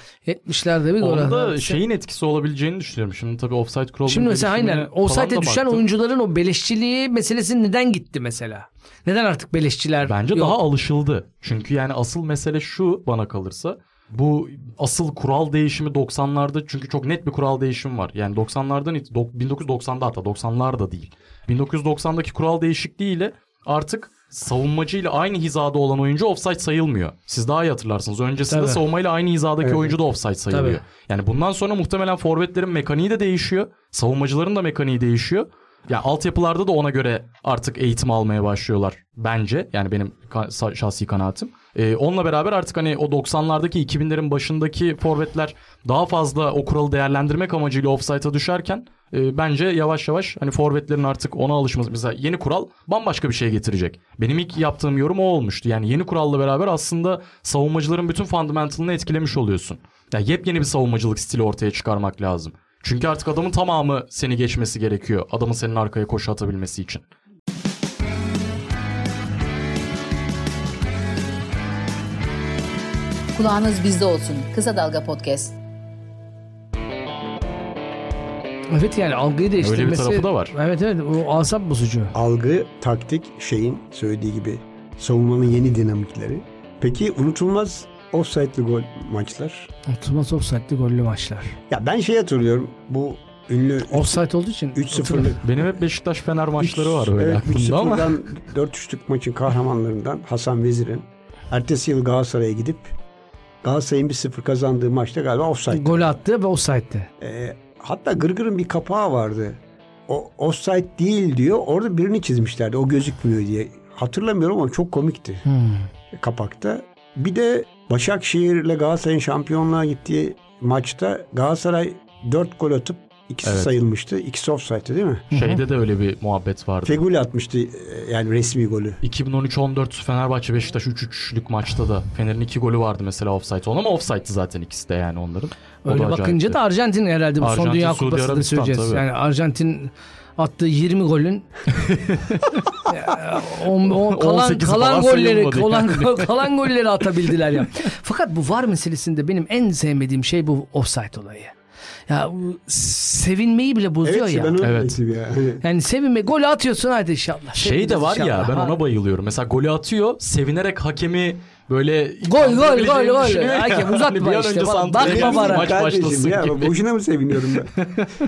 70'lerde bir gol Onda şey atan. şeyin etkisi olabileceğini düşünüyorum. Şimdi tabii offside kuralı. Şimdi mesela aynen offside'e düşen oyuncuların o beleşçiliği meselesi neden gitti mesela? Neden artık beleşçiler Bence yok? daha alışıldı. Çünkü yani asıl mesele şu bana kalırsa. Bu asıl kural değişimi 90'larda çünkü çok net bir kural değişimi var. Yani 90'lardan it- dok- 1990'da hatta 90'lar da değil. 1990'daki kural değişikliğiyle artık savunmacıyla aynı hizada olan oyuncu offside sayılmıyor. Siz daha iyi hatırlarsınız. Öncesinde Tabii. savunmayla aynı hizadaki Evet. oyuncu da offside sayılıyor. Tabii. Yani bundan sonra muhtemelen forvetlerin mekaniği de değişiyor. Savunmacıların da mekaniği değişiyor. Ya altyapılarda da ona göre artık eğitim almaya başlıyorlar bence. Yani benim ka- sa- şahsi kanaatim. Ee, onunla beraber artık hani o 90'lardaki 2000'lerin başındaki forvetler daha fazla o kuralı değerlendirmek amacıyla offside'a düşerken e, bence yavaş yavaş hani forvetlerin artık ona alışması mesela yeni kural bambaşka bir şey getirecek. Benim ilk yaptığım yorum o olmuştu. Yani yeni kuralla beraber aslında savunmacıların bütün fundamentalını etkilemiş oluyorsun. Ya yepyeni bir savunmacılık stili ortaya çıkarmak lazım. Çünkü artık adamın tamamı seni geçmesi gerekiyor. Adamın senin arkaya koşu atabilmesi için. Kulağınız bizde olsun. Kısa Dalga Podcast. Evet yani algıyı değiştirmesi. tarafı da var. Evet evet o asap bozucu. Algı, taktik, şeyin söylediği gibi savunmanın yeni dinamikleri. Peki unutulmaz offside'lı gol maçlar. Unutulmaz offside'li gollü maçlar. Ya ben şey hatırlıyorum bu ünlü Offside olduğu için. 3-0'lık Benim hep Beşiktaş Fener maçları var böyle Evet, aklımda ama 3-0'dan 4-3'lük maçın kahramanlarından Hasan Vezir'in ertesi yıl Galatasaray'a gidip Galatasaray'ın 1-0 kazandığı maçta galiba offside. Gol attı ve offside'di. Ee, hatta Gırgır'ın bir kapağı vardı. O offside değil diyor. Orada birini çizmişlerdi. O gözükmüyor diye. Hatırlamıyorum ama çok komikti Hmm. kapakta. Bir de Başakşehir'le Galatasaray'ın şampiyonluğa gittiği maçta Galatasaray 4 gol atıp ikisi Evet. sayılmıştı. İkisi offside'dı değil mi? Şeyde de öyle bir muhabbet vardı. Fegül atmıştı e, yani resmi golü. 2013-14 Fenerbahçe Beşiktaş 3-3'lük maçta da Fener'in 2 golü vardı mesela offside olan ama offside'ti zaten ikisi de yani onların. O Öyle da acayipti. bakınca da Arjantin herhalde bu Arjantin, son Dünya Suudi Kupası'nda Arabistan söyleyeceğiz. tabii. Yani Arjantin attığı 20 golün Ya, on- on- kalan 18'i kalan falan golleri sayılmadı kalan, yani. kalan golleri atabildiler ya. Fakat bu var meselesinde benim en sevmediğim şey bu offside olayı. Ya bu sevinmeyi bile bozuyor Evet ya. ben öyle Evet. evet. ya. Hani Yani sevinme gol atıyorsun hadi inşallah. Şey de var ya Seviniriz ben inşallah. ona bayılıyorum. Mesela golü atıyor sevinerek hakemi böyle Gol, gol, gol, Bileceğini gol. düşünüyor ya. Hakem Hani uzatma bir an işte önce falan. santraya Bakma gelsin, bana. Maç Kardeşim başlasın ya, gibi. Boşuna mı seviniyorum